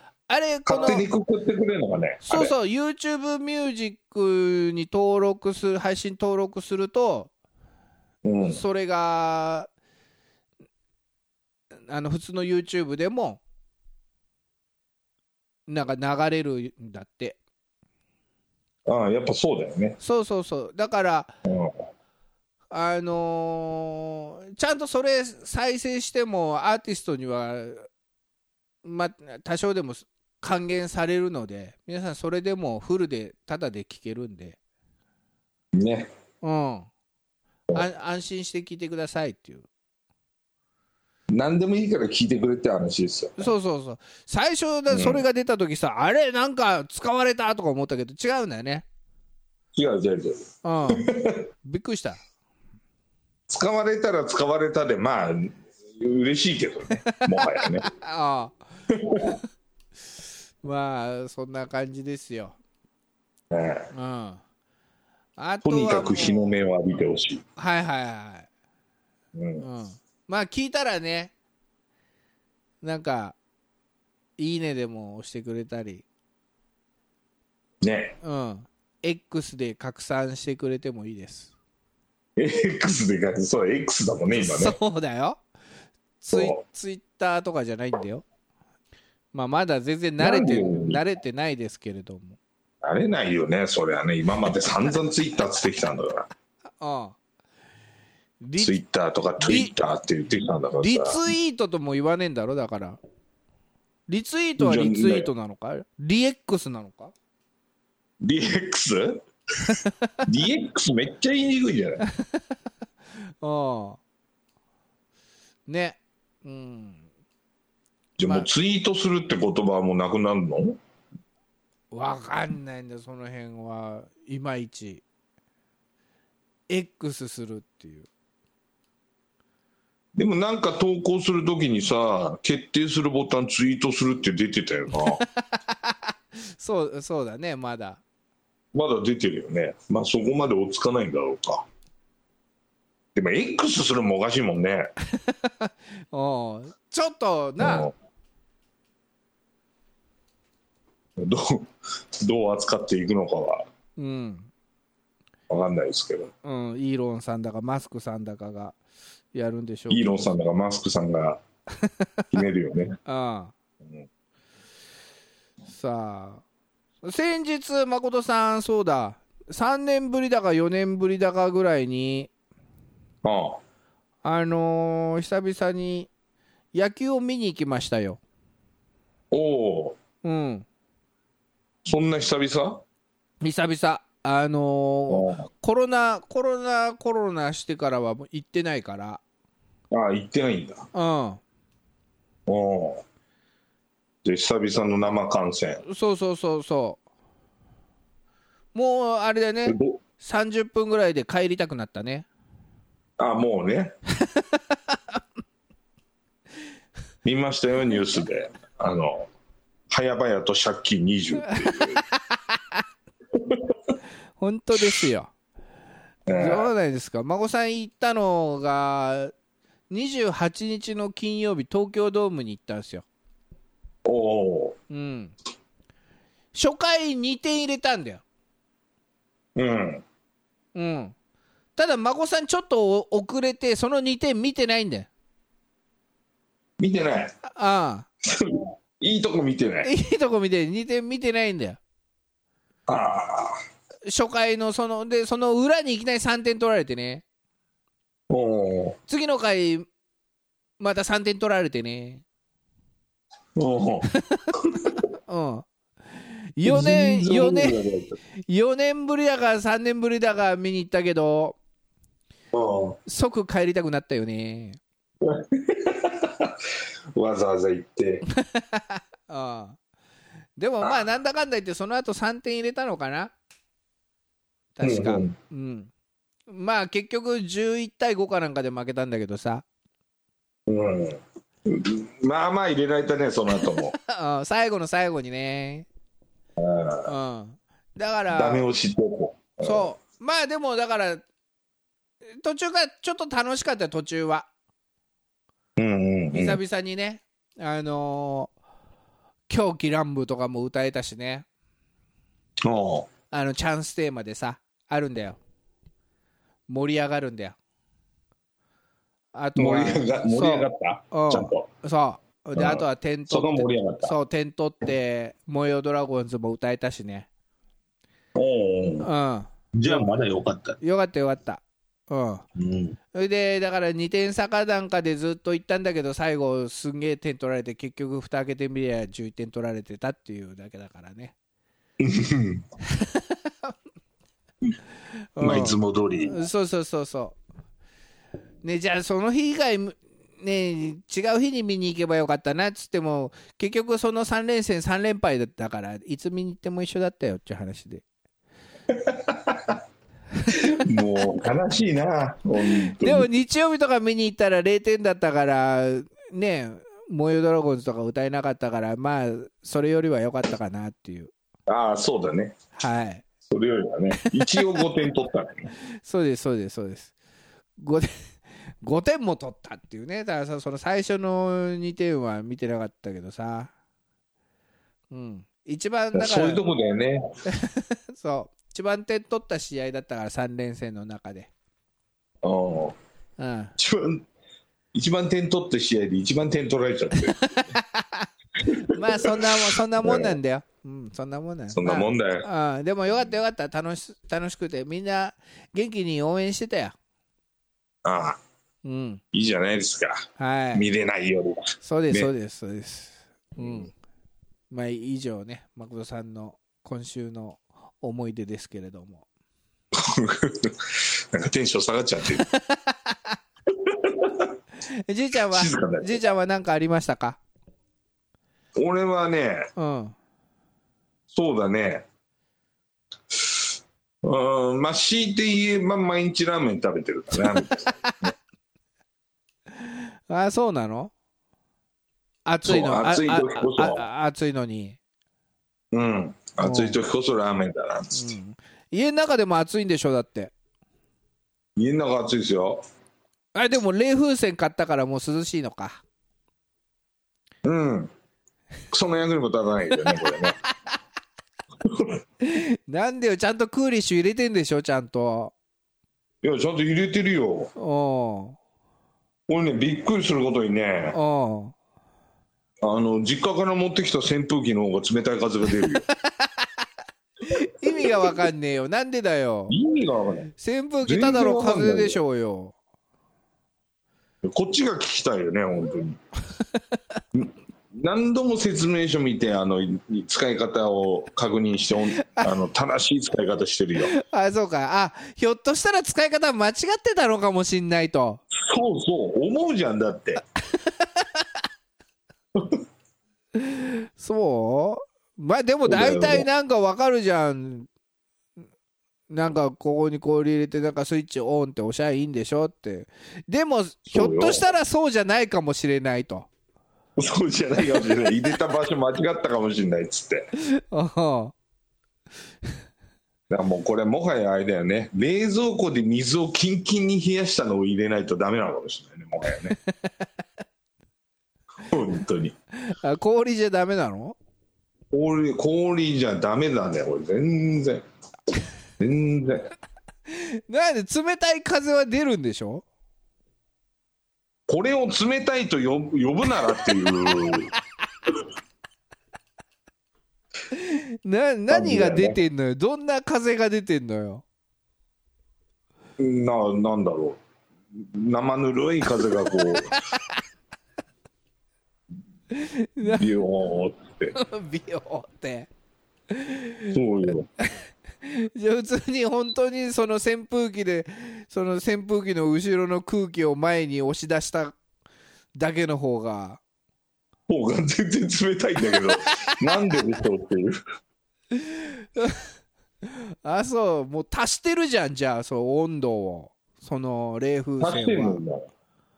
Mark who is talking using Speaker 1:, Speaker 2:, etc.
Speaker 1: あれこの
Speaker 2: 勝手にくくってくれるのかね。
Speaker 1: そうそう YouTube ミュージックに登録する配信登録すると
Speaker 2: う。うん。
Speaker 1: それがあの普通の YouTube でもなんか流れるんだって
Speaker 2: うん、やっぱそうだよね。
Speaker 1: そうそうそうだから
Speaker 2: うん。
Speaker 1: あのーちゃんとそれ再生してもアーティストには、ま、多少でも還元されるので皆さんそれでもフルでタダで聴けるんで、
Speaker 2: ね。
Speaker 1: うん、あ安心して聴いてくださいっていう
Speaker 2: 何でもいいから聞いてくれって話ですよ。
Speaker 1: そうそうそう最初だ
Speaker 2: うん
Speaker 1: それが出た時さ、あれなんか使われたとか思ったけど違うんだよね、
Speaker 2: 違う違う違う。
Speaker 1: うん びっくりした
Speaker 2: 使われたら使われたで、まあ、嬉しいけど ね。もはやね。
Speaker 1: あ あまあそんな感じですよ
Speaker 2: ええ
Speaker 1: うんあと
Speaker 2: と
Speaker 1: はも
Speaker 2: に
Speaker 1: う
Speaker 2: かく日の目を浴びてほしい。
Speaker 1: はいはいはい、
Speaker 2: うん。
Speaker 1: うん、まあ聞いたらねなんか「いいね」でも押してくれたり、
Speaker 2: ね。
Speaker 1: うん、X で拡散してくれてもいいです、
Speaker 2: X でかく、そう、X だもんね、今ね。
Speaker 1: そうだよツイ
Speaker 2: そう
Speaker 1: ツイッターとかじゃないんだよまあまだ全然慣れて
Speaker 2: なんで
Speaker 1: 慣れてないですけれども
Speaker 2: 慣れないよね、それはね。今まで散々 Twitter つってきたんだから。
Speaker 1: ああリリ
Speaker 2: Twitter とか Twitter って言ってきたんだからさ。
Speaker 1: ツイートとも言わねえんだろだからリツイートはリツイートなのかリ X なのか
Speaker 2: DX? DX めっちゃ言いにくいんじゃない
Speaker 1: ああねうん
Speaker 2: じゃあもうツイートするって言葉はもうなくなるの
Speaker 1: わかんないんだよその辺はいまいち X するっていう
Speaker 2: でもなんか投稿するときにさ、決定するボタンツイートするって出てたよな。
Speaker 1: そうそうだねまだ
Speaker 2: まだ出てるよね。まあそこまで追っつかないんだろうか。でも X するのもおかしいもんね。
Speaker 1: おうちょっと
Speaker 2: う
Speaker 1: なん
Speaker 2: どう、どう扱っていくのかは
Speaker 1: うん、
Speaker 2: わかんないですけど。
Speaker 1: うん、イーロンさんだかマスクさんだかがやるんでしょうけど
Speaker 2: イーロンさんだかマスクさんが決めるよね。
Speaker 1: あ
Speaker 2: うん
Speaker 1: あさあ先日誠さんそうだ3年ぶりだか4年ぶりだかぐらいに
Speaker 2: あ
Speaker 1: あのー久々に野球を見に行きましたよ
Speaker 2: おお
Speaker 1: うん
Speaker 2: ー、そんな久々
Speaker 1: 久々あのー
Speaker 2: あ
Speaker 1: コロナコロナコロナしてからはもう行ってないから
Speaker 2: あ、行ってないんだ。
Speaker 1: うん
Speaker 2: おおー。で、久々の生観戦。
Speaker 1: そうそうそうそうもうあれだ
Speaker 2: え
Speaker 1: ね
Speaker 2: ど
Speaker 1: 30分ぐらいで帰りたくなったね
Speaker 2: あ、もうね。 見ましたよ、ニュースで。あの、早々と借金20っ ていう。
Speaker 1: 本当ですよ
Speaker 2: え
Speaker 1: そ
Speaker 2: ー
Speaker 1: うなんですか孫さん行ったのが28日の金曜日東京ドームに行ったんですよ、
Speaker 2: おお
Speaker 1: うん、初回2点入れたんだよ、
Speaker 2: ー。うん。
Speaker 1: うん、ただ孫さんちょっとお遅れてその2点見てないんだよ
Speaker 2: 見てない。
Speaker 1: あ
Speaker 2: いいとこ見てな
Speaker 1: あ
Speaker 2: い。
Speaker 1: いいとこ見て2点見てないんだよ
Speaker 2: ああ。
Speaker 1: 初回のそのでその裏にいきなり3点取られてね
Speaker 2: おお
Speaker 1: 次の回また3点取られてね
Speaker 2: ー。おおー。
Speaker 1: うん4年
Speaker 2: 全然
Speaker 1: 4
Speaker 2: 覚え
Speaker 1: 年
Speaker 2: てない
Speaker 1: 4年ぶりだか3年ぶりだか見に行ったけど
Speaker 2: う
Speaker 1: 即帰りたくなったよね
Speaker 2: んわざわざ行って
Speaker 1: ああでもまあなんだかんだ言ってその後3点入れたのかな確か
Speaker 2: う
Speaker 1: うんん、まあ結局11対5かなんかで負けたんだけどさ
Speaker 2: うん、うん、まあまあ入れられたねその後 も
Speaker 1: ああ最後の最後にねうんだから
Speaker 2: ダメ押しとこ
Speaker 1: そうまあでもだから途中からちょっと楽しかったよ途中は
Speaker 2: ううんうん、うん、
Speaker 1: 久々にね、あのー狂気乱舞とかも歌えたしね
Speaker 2: おう
Speaker 1: あのチャンステーマでさあるんだよ盛り上がるんだよあとは
Speaker 2: 盛り上が盛り上がった
Speaker 1: そううん
Speaker 2: ちゃんと
Speaker 1: そうそうで
Speaker 2: うん
Speaker 1: あとは点
Speaker 2: そ
Speaker 1: 取って
Speaker 2: こ盛り上がった
Speaker 1: そう点取って「燃えよドラゴンズ」も歌えたしね
Speaker 2: おうお
Speaker 1: うん
Speaker 2: うじゃあまだ良かった、
Speaker 1: よかったよかったうん
Speaker 2: うん、
Speaker 1: それでだから2点差かなんかでずっと行ったんだけど最後すんげえ点取られて結局蓋開けてみりゃ11点取られてたっていうだけだからね、うん
Speaker 2: まあいつも通 り
Speaker 1: そうそうそうそうねじゃあその日以外ね違う日に見に行けばよかったなっつっても結局その3連戦3連敗だったからいつ見に行っても一緒だったよっていう話で
Speaker 2: もう悲しいな本当に
Speaker 1: でも日曜日とか見に行ったら0点だったからね「燃えよドラゴンズ」とか歌えなかったからまあそれよりは良かったかなっていう
Speaker 2: ああそうだね
Speaker 1: はい
Speaker 2: それよりはね一応5点取ったね
Speaker 1: そうですそうですそうです5点 ,5 点も取ったっていうねだからさその最初の2点は見てなかったけどさうん一番 だから
Speaker 2: そういうとこだよね
Speaker 1: そう一番点取った試合だったから3連戦の中で
Speaker 2: うん
Speaker 1: うん
Speaker 2: 一番一番点取った試合で一番点取られち ゃって
Speaker 1: まあそんなもんそんなもんなんだようんそんなもんなん
Speaker 2: そんなもんだよ
Speaker 1: ああでもよかったよかった楽し楽しくてみんな元気に応援してたよ
Speaker 2: ああ
Speaker 1: うん
Speaker 2: いいじゃないですか
Speaker 1: はい
Speaker 2: 見れないよりは
Speaker 1: そうです
Speaker 2: ね
Speaker 1: そうですそうですうんまあ以上ね誠さんの今週の思い出ですけれども
Speaker 2: なんかテンション下がっちゃってる
Speaker 1: えじいちゃんは
Speaker 2: 静かになる
Speaker 1: じいちゃんは何かありましたか
Speaker 2: 俺はね
Speaker 1: うん
Speaker 2: そうだねうんまあ強いて言えば毎日ラーメン食べてるかな
Speaker 1: あそうなの暑いの
Speaker 2: そ
Speaker 1: あ
Speaker 2: う暑い時こそ
Speaker 1: あああ暑いのに、
Speaker 2: うん暑い時こそラーメンだなっ
Speaker 1: う
Speaker 2: つって、
Speaker 1: ん家の中でも暑いんでしょだって
Speaker 2: 家の中暑いですよ
Speaker 1: あでも冷風船買ったからもう涼しいのか
Speaker 2: うんその役にも立たないよねこれね
Speaker 1: なんでよちゃんとクーリッシュ入れてんでしょちゃんと
Speaker 2: いやちゃんと入れてるよ
Speaker 1: お
Speaker 2: 俺ねびっくりすることにね
Speaker 1: うおう
Speaker 2: あの実家から持ってきた扇風機の方が冷たい風が出る よ
Speaker 1: 意味がわかんねえよなんでだよ
Speaker 2: 意味がわかんない
Speaker 1: 扇風機ただの風でしょうよ
Speaker 2: こっちが聞きたいよね本当にん何度も説明書見てあのい使い方を確認しておんあの正しい使い方してるよ
Speaker 1: あそうかあひょっとしたら使い方間違ってたのかもしんないと
Speaker 2: そうそう思うじゃんだって
Speaker 1: そうまあでも大体なんかわかるじゃんなんかここに氷入れてなんかスイッチオンっておしゃいいんでしょってでもひょっとしたらそうじゃないかもしれないと
Speaker 2: そうじゃないかもしれない入れた場所間違ったかもしれないっつって
Speaker 1: うん
Speaker 2: だからもうこれもはやあれだよね冷蔵庫で水をキンキンに冷やしたのを入れないとダメなのかもしれないねもはやね本当に
Speaker 1: あ氷じゃダメなの
Speaker 2: 氷氷じゃダメだね俺全然全然
Speaker 1: なんで冷たい風は出るんでしょ
Speaker 2: これを冷たいと呼ぶ呼ぶならっていう
Speaker 1: な何が出てんのよどんな風が出てんのよ
Speaker 2: ななんだろう生ぬるい風がこうビヨーンって
Speaker 1: 美容って
Speaker 2: そうよ。
Speaker 1: じゃあ普通に本当にその扇風機でその扇風機の後ろの空気を前に押し出しただけの方が
Speaker 2: 方が全然冷たいん だけど、なんででしょうっていう。
Speaker 1: あそうもう足してるじゃんじゃあそう温度をその冷風
Speaker 2: 足し
Speaker 1: 船
Speaker 2: てる
Speaker 1: は
Speaker 2: んだ。